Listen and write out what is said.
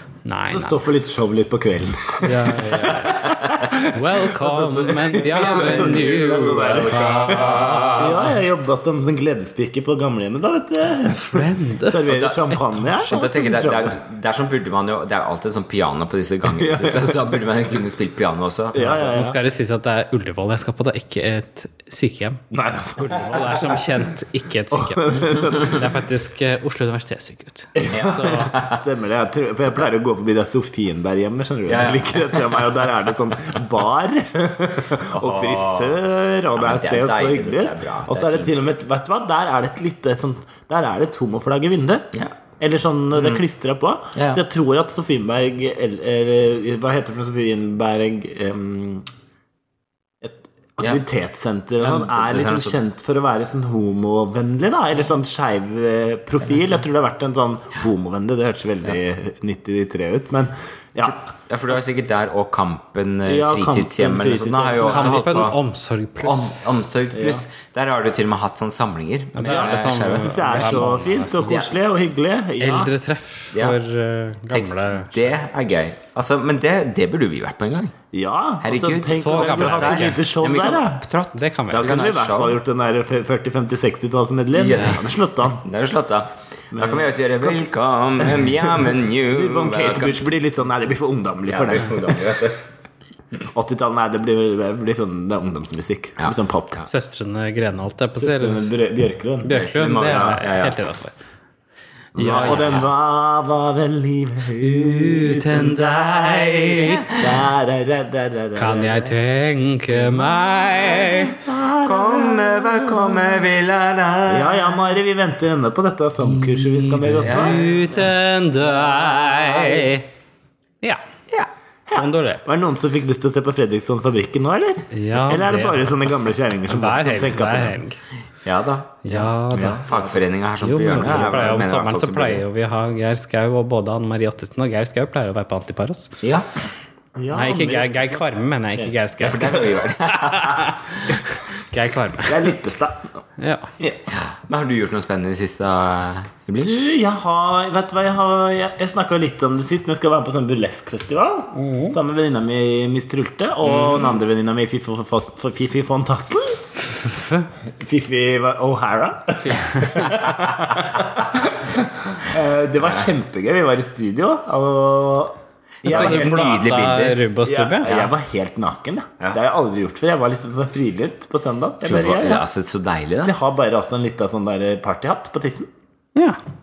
Nei, Så nei. stå for litt show litt på kvelden. Ja, ja. Welcome and bienvenue. Ja, jeg jobba som sånn gledespiker på gamlehjemmet, da, vet du. Friend. Serverer champagne her. sånn. Men da tenker jeg, det, er, det, er, det er sånn burde man jo Det er alltid sånn piano på disse gangene. synes jeg, Så da burde man kunne spilt piano også. Ja, ja, Nå ja. skal det sies at det er Ullevål jeg skal på, det er ikke et sykehjem. Nei, altså. Og det er som kjent ikke et sykehjem. Det er faktisk eh, Oslo universitetssykehus. Stemmer det. Jeg, tror, for jeg pleier å gå forbi det Sofienberghjemmet, skjønner du. Ja, ja. Jeg liker det til meg, og der er det sånn bar og frisør, og det men det er ser så deilig, hyggelig det er ut. bra, det Og så er er det til og med Vet du hva, der er det et lite sånn Der er det et homoflagg i vinduet. Ja. Mm. Eller sånn det er klistra på. Ja. Så jeg tror at Sofienberg eller, eller Hva heter det for noe Sofienberg em, et Aktivitetssenter og Ja, sånn er det- det er liksom noe sånt. kjent for å være sånn homovennlig, da. Eller sånn skeiv eh, profil. Jeg tror det har vært en sånn homovennlig. Det hørtes veldig 93 ut, men ja. Ja, for du har sikkert der og Kampen eh, Ja, Kampen, fritidshjem eller noe sånt. Da har jo også holdt Kampen på. Omsorg Om, pluss. omsorg pluss. Der har du til og med hatt sånne samlinger. er Med, det eh, sånn- skjerven. Jeg syns det er så fint og koselig og hyggelig. Ja. Eldretreff Ja. for eh, gamle Det er gøy. Altså, men det, det burde vi vært på en gang. ja. Altså, Herregud, tenk så om du gammel har er hatt jeg. et lite show Ja, men vi der, kan- da. opptrådt. Det kan vi. Da vi kunne ha vi i et hvert fall show. gjort den der 40-50-60-tallsmedleyen. Ja. Yeah. Ja, slått an. Det er jo slått av. Da kan vi også gjøre 'Velkommen hjem and you'. Bon Kate Bush blir litt sånn Nei, det blir for ungdommelig for deg. 80-tallet, nei, det blir, det blir sånn det er ungdomsmusikk. Ja. Litt sånn pop. Søstrene Grenholt, jeg på å si. Denne eller Bjør- Bjørklund. Bjørklund, det Ja, er ja, ja. jeg helt innafor. Ja, Og den var, var vel livet uten deg Da, da, da, da, da, da. Kan jeg tenke meg Komme, hva komme, vil jeg deg Ja ja, Mari, vi venter ennå på dette sangkurset vi skal med oss på. uten deg? Ja. sånn Gondolé. Var det noen som fikk lyst til å se på Fredriksson Fabrikken nå, eller? Ja, eller er det det- bare sånne gamle kjerringer som Hver bare helg. tenker Hver på det? helg. Ja da. Ja da. Fagforeninga her som Jo, på men hjørnet. vi er- pleier, om mener i hvert fall sommeren så til å bli- pleier jo vi å ha Geir Skau, og både Anne Marie Ottesen og Geir Skau pleier å være på Antiparos. Ja, Ja, Nei, ikke men- Geir, Geir Kvarme, mener jeg, ikke Geir Skau. det er jo vi gjør. Jeg klarer meg. Jeg er Lippestad. Ja. Ja. Men har du gjort noe spennende i det siste? eh, Du, Emil? jeg har Vet du hva, jeg har Jeg, jeg snakka litt om det sist, men jeg skal være med på sånn burleskfestival. Sammen med venninna mi Miss Trulte og den andre venninna mi Fifi Fo- Fo- Fo- Fifi von Tattel. Fifi hva- O'Hara. Eh, det var kjempegøy. Vi var i studio, og Så var du helt- nydelige plata bilder. Rubb og Stubb, ja, ja? jeg var helt naken. Da. Ja. Det har jeg aldri gjort før. Jeg var liksom sånn frilynt på søndag. Jeg, bare, ja, ja. Altså, så deilig, Så da. jeg har bare også en liten sånn der partyhatt på tissen. ja.